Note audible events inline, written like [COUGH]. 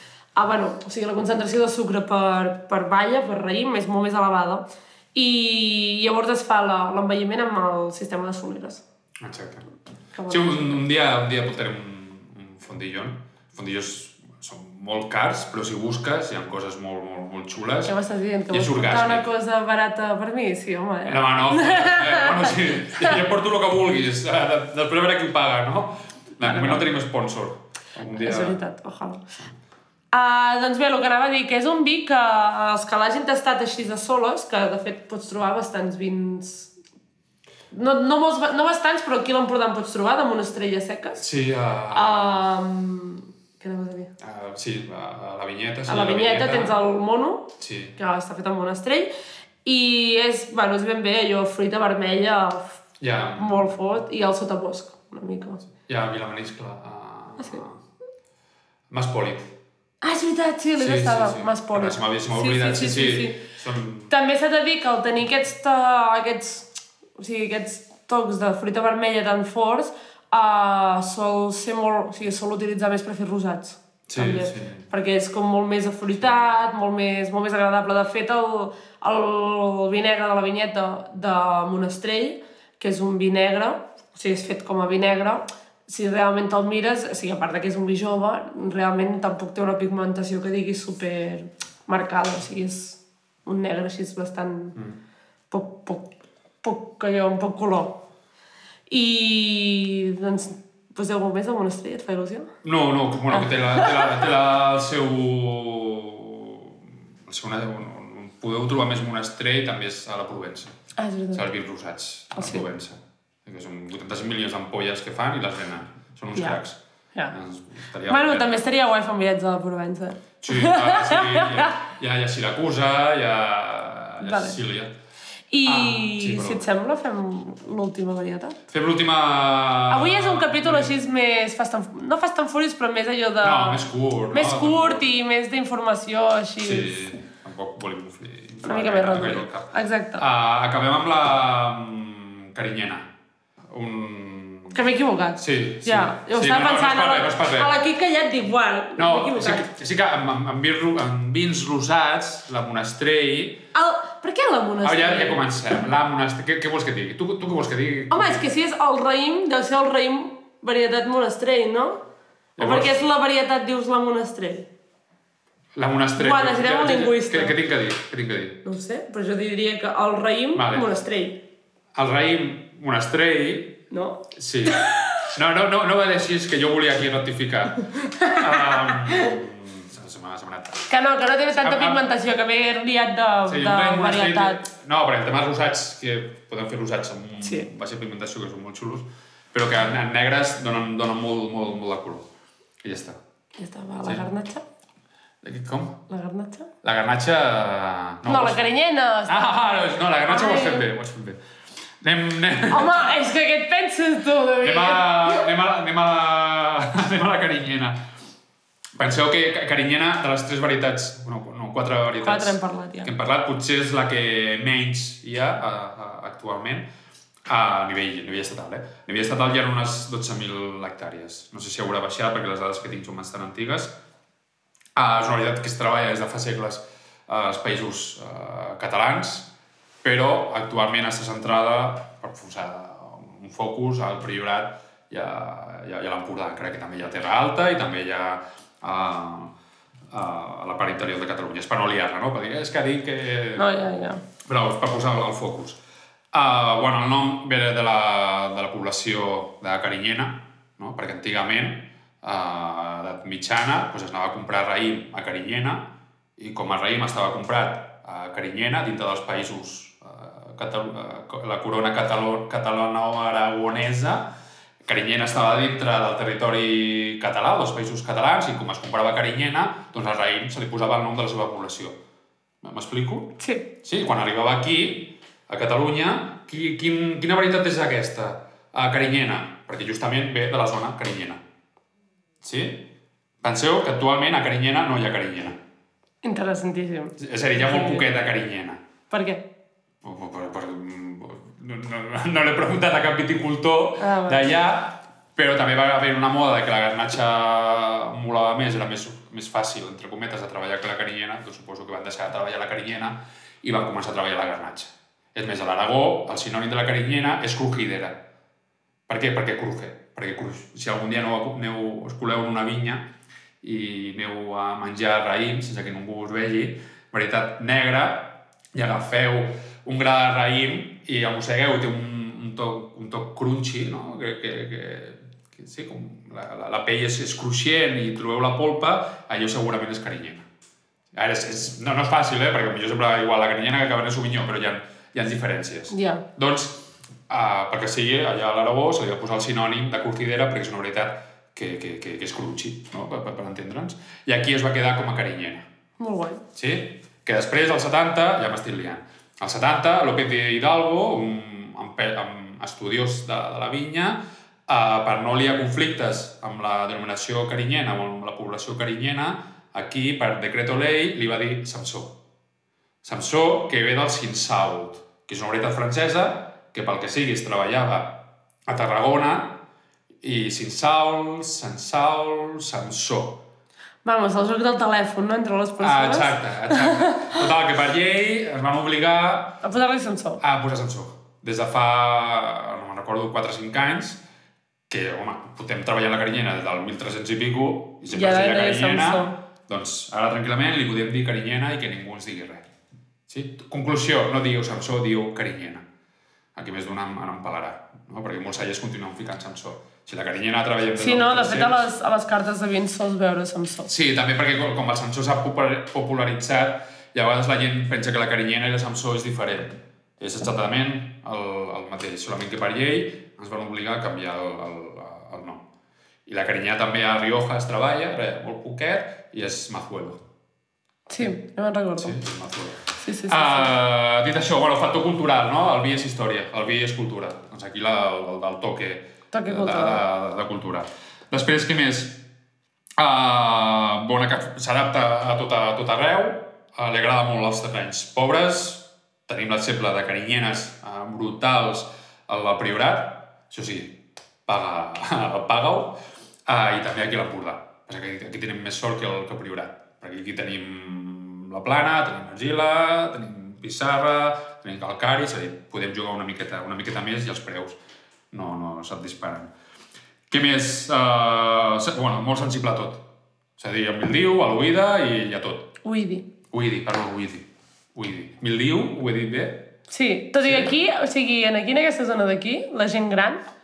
Ah, bueno, o sigui, la concentració de sucre per, per balla, per raïm, és molt més elevada. I llavors es fa l'envelliment amb el sistema de soleres. Exacte. Sí, un, un dia, un dia portarem un, un fondillon. Fondillons són molt cars, però si busques hi ha coses molt, molt, molt xules. Què m'estàs dient? Que vols portar una cosa barata per mi? Sí, home. Eh? No, no, eh, [LAUGHS] bueno, sí, ja porto el que vulguis, eh, de- després a veure qui paga, no? De moment no tenim sponsor. Un dia... És veritat, ojalà. Uh, doncs bé, el que anava a dir, que és un vi que els que l'hagin tastat així de solos, que de fet pots trobar bastants vins... No, no, molts, no bastants, però aquí a l'Empordà en pots trobar, de monestrelles seques. Sí, a, Um, què anaves a dir? a, sí, a, a la vinyeta. Sí, A la vinyeta tens el mono, Sí, que està fet amb monestrell, i és, bueno, és ben bé allò, fruita vermella, ha, molt fort, i el sotabosc, una mica. hi ha Vilamaniscle. A, Ah, sí? Maspòlit. Ah, és veritat, sí, l'he estava, Mas Polo. Se m'havia se m'ha oblidat, sí, sí. sí, Són... També s'ha de dir que al tenir aquests, uh, aquests, o sigui, aquests tocs de fruita vermella tan forts, uh, sol ser molt, o sigui, sol utilitzar més per fer rosats. Sí, també, sí. Perquè és com molt més afruitat, molt més, molt més agradable. De fet, el, el vi negre de la vinyeta de Monestrell, que és un vi negre, o sigui, és fet com a vi negre, si realment te'l mires, o sigui, a part que és un vi jove, realment tampoc té una pigmentació que digui super marcada, o sigui, és un negre així és bastant... Mm. poc, poc, poc, allò, un poc color. I, doncs, poseu molt més de monestrell, et fa il·lusió? No, no, que- bueno, que té, la, té, la, té la, el seu... El seu un, un, podeu trobar més monestrell també és a la Provença. Ah, és veritat. Els vins rosats a Ah, la sí? Provença. Que són 85 milions d'ampolles que fan i les venen. Són uns Ja. cracs. Ja. Estaria Bueno, bé. també estaria guai fer un viatge a la Provença. Sí, clar, sí, hi ha, hi ha, hi ha Siracusa, hi ha, hi ha Vale. Sicília. I, Ah, sí, però- si et sembla, fem l'última varietat. Fem l'última... Avui és un capítol així més fast and, no fast and furious, però més allò de... No, més curt. Més no? curt i més d'informació, així. Sí, tampoc volem fer... Una mica més reduït. Exacte. Uh, acabem amb la mm, carinyena. Un... Que m'he equivocat. Sí, sí. Ja, jo sí, estava no, pensant no, no, és per res, no és a la Quica ja et dic, bueno, No, m'he sí, equivocat. que- sí que amb, amb, amb, vins, amb vins rosats, la Monestrell... El... Què la Ah, monestrell? ja, ja comencem. La Monestrell... Què, què vols que digui? Tu, tu què vols que digui? Home, és que si és el raïm, deu ser el raïm varietat monestrell, no? O Llavors- perquè és la varietat, dius, la monestrell? La Monestrell. Quan necessitem un lingüista. Què, què tinc que dir? Què tinc que dir? No sé, però jo diria que el raïm, Vale. monestrell, El raïm Monestrell no? Sí. No, no, no, no va dir així, és que jo volia aquí rectificar. [LAUGHS] Um, se se m'ha se m'ha anat. Que no, que no té tanta pigmentació, que m'he liat de, Sí, de varietat. Monestrell- No, perquè el tema rosats, que podem fer rosats amb un Sí. baixa pigmentació, que són molt xulos, però que en, en negres donen, donen molt, molt, molt de color. I ja està. Ja està, va, la Sí. garnatxa. Com? La garnatxa? La garnatxa... No, no la carinyena. està- Ah, no, no, la garnatxa ho has Ai. fet bé, ho has fet bé. Anem, anem, Home, és que què et penses tu, David? anem, a, anem, a, anem, a la, [LAUGHS] anem a la carinyena. Penseu que ca- carinyena, de les tres varietats, no, no quatre varietats Quatre hem parlat, ja. que hem parlat, potser és la que menys hi ha a, a, actualment a nivell, a nivell estatal. Eh? A nivell estatal hi ha unes 12.000 hectàrees. No sé si haurà baixat perquè les dades que tinc són bastant antigues. Uh, és una varietat que es treballa des de fa segles als països uh, catalans, però actualment està centrada per posar un focus al Priorat i a, i a, i a l'Empordà. Crec que també hi ha Terra Alta i també hi ha uh, uh, a la part interior de Catalunya. És per no liar-la, no? Per dir, "Eh, és que ha dit que... No, ja, ja. Però és per posar el focus. Uh, bueno, el nom ve de la, de la població de Carinyena, no? perquè antigament, uh, edat mitjana, doncs es anava a comprar raïm a Carinyena i com el raïm estava comprat a Carinyena, dintre dels països, uh, Catal uh, la corona cataló- catalana-aragonesa, Carinyena estava dintre del territori català, dels països catalans, i com es comprava a Carinyena, doncs al raïm se li posava el nom de la seva població. M'explico? Sí. Sí, quan arribava aquí, a Catalunya, qui, quin, quina varietat és aquesta? A Carinyena, perquè justament ve de la zona carinyena. Sí? Penseu que actualment a Carinyena no hi ha Carinyena. Interessantíssim. És a dir, hi ha molt poquet de Carinyena. Per què? Per, per, per, no no, no l'he preguntat a cap viticultor Ah, d'allà, però també va haver una moda de que la garnatxa molava més, era més, més fàcil, entre cometes, de treballar que la carinyena, doncs suposo que van deixar de treballar la carinyena i van començar a treballar la garnatxa. És més, a l'Aragó, el sinònim de la carinyena és crujidera. Per què? Perquè cruje. Perquè cruix. Si algun dia aneu, a- aneu, us coleu en una vinya i aneu a menjar raïm sense que ningú us vegi, varietat negra, i agafeu un gra de raïm i el mossegueu, té un, un, toc, un toc crunchy, no? que, que, que, que sí, com la, la, la pell és, és cruixent i trobeu la polpa, allò segurament és carinyena. Ara, és, és, no, no és fàcil, eh? perquè potser sembla igual la carinyena que Cabernet Sauvignon, però hi ha, hi ha diferències. Ja. Doncs, uh, perquè sigui allà a l'Aragó, se li va posar el sinònim de cortidera perquè és una varietat que, que, que, que és crunchy, no? per, per, per entendre'ns. I aquí es va quedar com a carinyena. Molt guai. Sí? Que després, als 70, ja m'estic liant. Als 70, López de Hidalgo, un, un, un estudiós de, de la vinya, eh, per no liar conflictes amb la denominació carinyena amb la població carinyena, aquí, per decreto ley, li va dir Samsó. Samsó, que ve del Cinsault, que és una varietat francesa que pel que sigui es treballava a Tarragona i Cinsault, Sansault, Samsó. Vamos, el joc del telèfon, no?, entre les Ah, persones. exacte, exacte. Total, que per llei es van obligar A posar-li sensor. a posar sensor. Des de fa, no me'n recordo, 4 o 5 anys, que, home, portem treballant la carinyena des del 1300 i pico, i sempre Ja es deia carinyena, sensor. doncs ara tranquil·lament li podem dir carinyena i que ningú ens digui res. Sí? Conclusió, no digueu sensor, diu carinyena. Aquí més d'un em, em empalarà, no? perquè molts cellers continuen ficant sensor. Si la carinyena treballem des Sí, no? De fet, a 1300, les, a les cartes de vins sols veure sensor. Sí, també perquè com- com el Samsó s'ha popula- popularitzat, i a vegades la gent pensa que la carinyena i la Samsó és diferent. És exactament el, el mateix, solament que per llei ens van obligar a canviar el, el, el nom. I la carinyena també a Rioja es treballa, molt poquet, i és Mazuelo. Sí, ja me'n recordo. Sí, és Mazuelo. Sí, sí, sí. Uh, dit això, bueno, factor cultural, no? El vi és història, el vi és cultura. Doncs aquí la, el, el, el toque, Toque de, de, de, cultura. Després, què més? Uh, bona, que s'adapta a tot, a tot arreu, uh, li agrada molt els terrenys pobres, tenim l'exemple de carinyenes uh, brutals a la Priorat, això sí, paga, [LAUGHS] paga-ho, uh, i també aquí a l'Empordà. Aquí, aquí tenim més sort que el que Priorat, perquè aquí tenim la plana, tenim argila, tenim pissarra, tenim calcari, és a dir, podem jugar una miqueta, una miqueta més i els preus no, no se't disparen. Què més? Uh, bueno, molt sensible a tot. És a dir, a mildiu, a l'oïda i a tot. Uidi. Oïdi, perdó, oïdi. Oïdi. Mildiu, ho he dit bé? Sí, tot i que aquí, o sigui, en aquí en aquesta zona d'aquí, la gent gran,